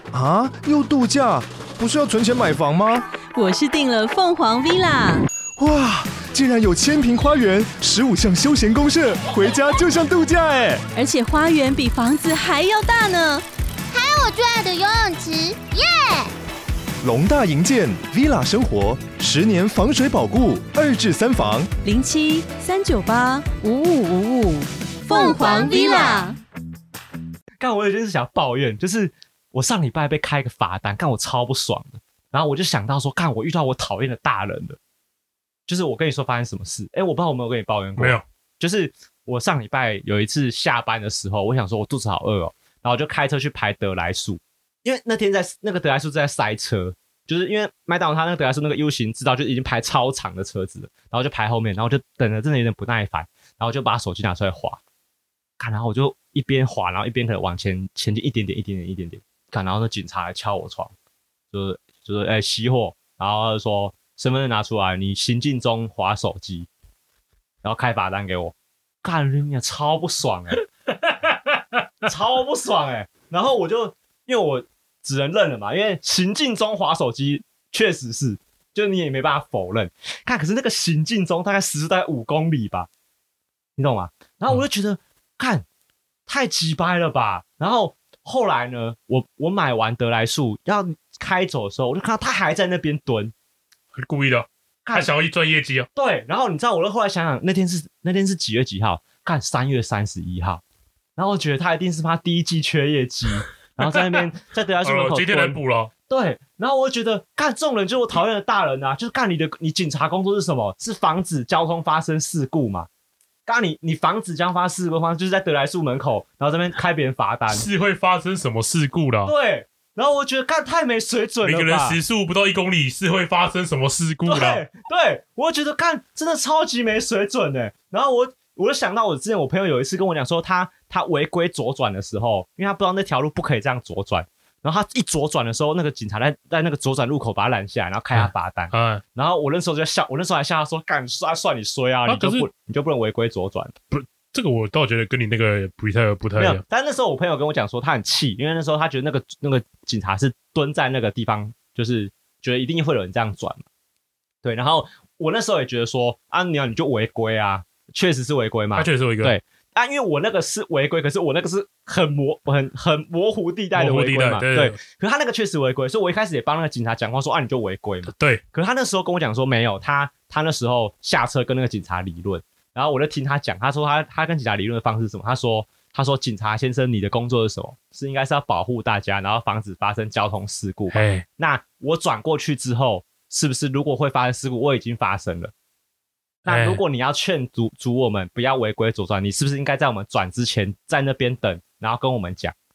啊，又度假，不是要存钱买房吗？我是订了凤凰 villa。哇，竟然有千平花园、十五项休闲公社，回家就像度假哎！而且花园比房子还要大呢。还有我最爱的游泳池，耶、龙大营建 villa 生活，十年防水保固，二至三房。零七三九八五五五五，凤凰 villa。刚我有就是想抱怨，就是我上礼拜被开个罚单，干我超不爽的。然后我就想到说，看我遇到我讨厌的大人了。就是我跟你说发生什么事，哎、我不知道我有没有跟你抱怨过，没有。就是我上礼拜有一次下班的时候，我想说我肚子好饿哦，然后我就开车去排德莱树，因为那天在那个德莱树在塞车，就是因为麦当劳它那个德莱树那个 U 型知道就已经排超长的车子了，然后就排后面，然后就等的真的有点不耐烦，然后就把手机拿出来划，看，然后我就一边划，然后一边可能往前前进一点点、一点点、一点点，看，然后那警察来敲我窗，就是就是哎、熄火，然后他就说身份证拿出来，你行进中划手机，然后开罚单给我，干你娘超不爽哎、超不爽哎、然后我就因为我只能认了嘛，因为行进中划手机确实是，就你也没办法否认。看，可是那个行进中大概时速大概五公里吧，你懂吗？然后我就觉得，看太鸡掰了吧。然后后来呢，我我买完德莱树要开走的时候，我就看到他还在那边蹲。故意的哦，他看想要一赚业绩哦。对，然后你知道，我后来想想，那天是那天是几月几号？看三月三十一号。然后我觉得他一定是他第一季缺业 绩，然后在那边在德莱树好门了，口哦今天来蹲。补了。对，然后我就觉得，干这种人就是我讨厌的大人啊，就是干你的，你警察工作是什么？是防止交通发生事故嘛？干你，你防止交通发生事故的方式就是在德莱树门口，然后这边开别人罚单。是会发生什么事故啦？对，然后我觉得干太没水准每了吧？个人时速不到一公里是会发生什么事故啦？对对，我觉得干真的超级没水准哎。然后我我就想到我之前我朋友有一次跟我讲说他他违规左转的时候，因为他不知道那条路不可以这样左转，然后他一左转的时候，那个警察在在那个左转路口把他拦下来，然后开他罚单。哎，然后我那时候就在笑，我那时候还笑他说：“干，算算你衰啊，啊你就可是不你就不能违规左转。这个我倒觉得跟你那个不太不”太没一有样。，但那时候我朋友跟我讲说他很气，因为那时候他觉得那个那个警察是蹲在那个地方，就是觉得一定会有人这样转嘛。对，然后我那时候也觉得说啊，你啊你就违规啊，确实是违规嘛他。确实有一个对啊，因为我那个是违规，可是我那个是很模很很模糊地带的模糊违地规带嘛。对对对，可是他那个确实违规，所以我一开始也帮那个警察讲话说啊，你就违规嘛。对，可是他那时候跟我讲说没有，他他那时候下车跟那个警察理论，然后我就听他讲，他说他他跟警察理论的方式是什么？他说他说警察先生，你的工作是什么？是应该是要保护大家，然后防止发生交通事 故吧。哎，那我转过去之后，是不是如果会发生事故，我已经发生了？那哎如果你要劝阻阻我们不要违规左转，你是不是应该在我们转之前在那边等，然后跟我们讲？